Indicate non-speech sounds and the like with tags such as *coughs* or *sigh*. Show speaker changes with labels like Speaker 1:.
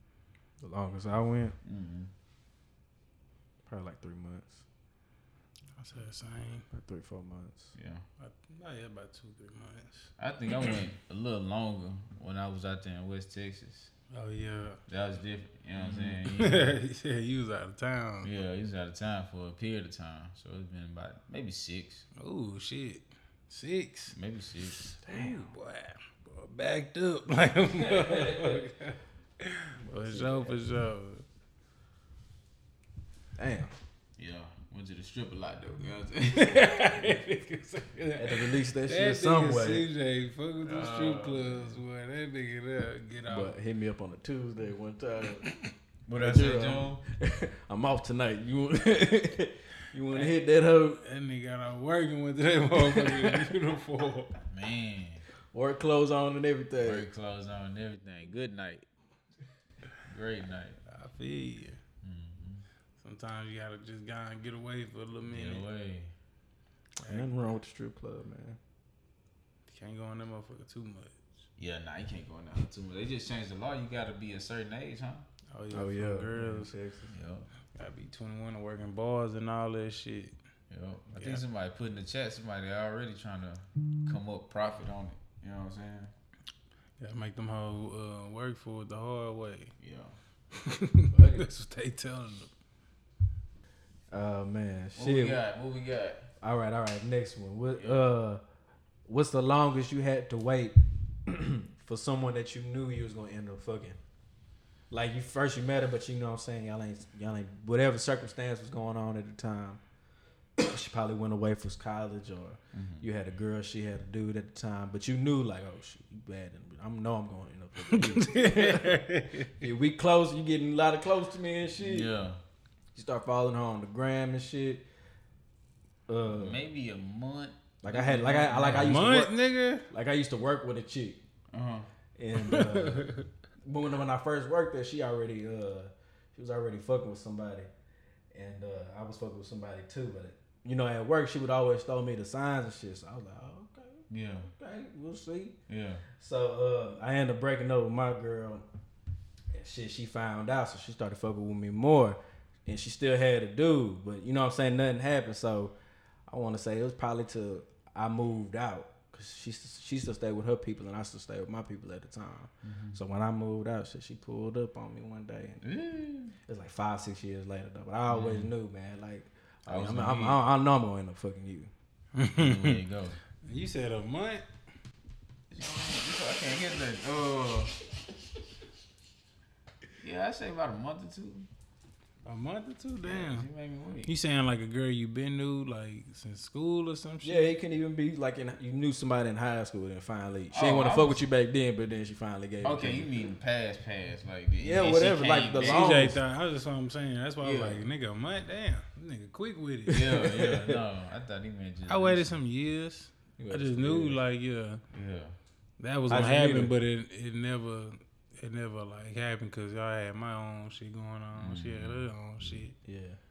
Speaker 1: The longest I went,
Speaker 2: Mm-hmm.
Speaker 1: probably like three months,
Speaker 3: I said the same.
Speaker 1: like three four months.
Speaker 2: Yeah,
Speaker 3: I, not yet about two, three months.
Speaker 2: I think I went a little longer when I was out there in West Texas.
Speaker 3: Oh *laughs* yeah.
Speaker 2: That was different. You know what I'm saying? *laughs* Yeah.
Speaker 3: yeah, you was out of town.
Speaker 2: Yeah, he was out of town for a period of time, so it's been about maybe six,
Speaker 3: Oh shit. Six.
Speaker 2: maybe six.
Speaker 3: Damn. boy. boy. Backed up *laughs* like a motherfucker. For sure, for sure.
Speaker 1: Damn.
Speaker 2: Yeah, went to the strip a lot though. You know what I'm saying?
Speaker 1: Had to release that,
Speaker 3: That
Speaker 1: shit
Speaker 3: nigga
Speaker 1: some way.
Speaker 3: CJ fuck with the
Speaker 2: Oh.
Speaker 3: strip clubs, boy. That nigga there get out.
Speaker 1: But hit me up on a Tuesday one
Speaker 2: *laughs*
Speaker 1: time.
Speaker 2: *laughs* What I um,
Speaker 1: Yeah.
Speaker 2: said, Joe?
Speaker 1: I'm off tonight. You want *laughs* you want to hit that hoe?
Speaker 3: That nigga got out working with that *laughs* motherfucker in uniform.
Speaker 2: Man,
Speaker 1: Work clothes on and everything.
Speaker 2: work clothes on and everything. Good night. Great night. Mm-hmm.
Speaker 3: I feel you. Sometimes you gotta just go and get away for a little
Speaker 2: Get
Speaker 3: minute.
Speaker 2: away.
Speaker 1: Ain't Nothing wrong with the strip club, man.
Speaker 3: Can't go on that motherfucker too much.
Speaker 2: Yeah, nah, you can't go in there too much. They just changed the law. You gotta be a certain age, huh?
Speaker 3: Oh yeah, oh, yeah. girls.
Speaker 2: Yep.
Speaker 3: Gotta be 21 and working bars and all that shit.
Speaker 2: Yep. I
Speaker 3: Yeah.
Speaker 2: think somebody put in the chat. Somebody already trying to come up profit on it. You know what I'm saying?
Speaker 3: Gotta make them whole uh, work for it the hard way.
Speaker 1: *laughs*
Speaker 2: Yeah.
Speaker 3: That's what they telling them.
Speaker 1: Oh man,
Speaker 2: What we
Speaker 1: shit.
Speaker 2: got? What we got?
Speaker 1: All right, all right. Next one. What uh, what's the longest you had to wait *clears throat* for someone that you knew you was gonna end up fucking? Like you first you met her, but you know what I'm saying y'all ain't y'all ain't whatever circumstance was going on at the time. *coughs* she probably went away for college, or you had a girl, she had a dude at the time, but you knew like, oh shit, you bad, and I know I'm going to end up. fucking you. if we close, you getting a lot of close to me and shit.
Speaker 2: Yeah.
Speaker 1: You start following her on the gram and shit. Uh,
Speaker 2: Maybe a month.
Speaker 1: like I had, like I, I- like I used
Speaker 3: Month,
Speaker 1: to work,
Speaker 3: nigga.
Speaker 1: like I used to work with a chick,
Speaker 2: Uh huh.
Speaker 1: and uh, but when when I first worked there, she already uh, she was already fucking with somebody, and uh, I was fucking with somebody too. But you know, at work, she would always throw me the signs and shit. So I was like, oh,
Speaker 2: Yeah.
Speaker 1: okay, okay, we'll see.
Speaker 2: Yeah.
Speaker 1: So uh, I ended up breaking up with my girl. And shit, she found out, so she started fucking with me more. And she still had a dude, but you know what I'm saying? Nothing happened. So I want to say it was probably till I moved out. Cause she s- she still stayed with her people and I still stayed with my people at the time.
Speaker 2: Mm-hmm.
Speaker 1: So when I moved out, shit, she pulled up on me one day, and
Speaker 2: Mm.
Speaker 1: it was like five six years later though. But I always knew, man. Like I,
Speaker 2: I was
Speaker 1: am
Speaker 2: gonna
Speaker 1: I'm,
Speaker 2: be-
Speaker 1: I, I know I'm gonna end up fucking you.
Speaker 2: There
Speaker 1: Mm-hmm.
Speaker 2: you go.
Speaker 3: *laughs* You said a month?
Speaker 2: I can't get that. Oh. Yeah, I say about a month or two.
Speaker 3: A month or two?
Speaker 2: Yeah,
Speaker 3: Damn.
Speaker 2: She made me wait.
Speaker 3: You saying like a girl you been to like since school or some
Speaker 1: Yeah,
Speaker 3: shit?
Speaker 1: it can even be like in, you knew somebody in high school and finally she
Speaker 2: Oh,
Speaker 1: didn't want
Speaker 2: I
Speaker 1: to fuck
Speaker 2: was-
Speaker 1: with you back then, but then she finally gave. it
Speaker 2: Okay,
Speaker 1: to
Speaker 2: you
Speaker 1: you.
Speaker 2: mean past, past, like the,
Speaker 1: Yeah,
Speaker 2: and she
Speaker 1: whatever,
Speaker 2: came
Speaker 1: like the
Speaker 2: back.
Speaker 1: long-
Speaker 3: CJ thought I was just what I'm saying. That's why I was
Speaker 2: Yeah.
Speaker 3: like, nigga, a month? Damn. Nigga quick with it.
Speaker 2: Yeah, yeah, no, I thought he meant just.
Speaker 3: I waited some years. I just knew like yeah,
Speaker 2: Yeah.
Speaker 3: that was
Speaker 1: I
Speaker 3: gonna
Speaker 1: just knew that.
Speaker 3: happen, but it it never it never like happened because y'all had my own shit going on. She had her own shit,
Speaker 1: Yeah.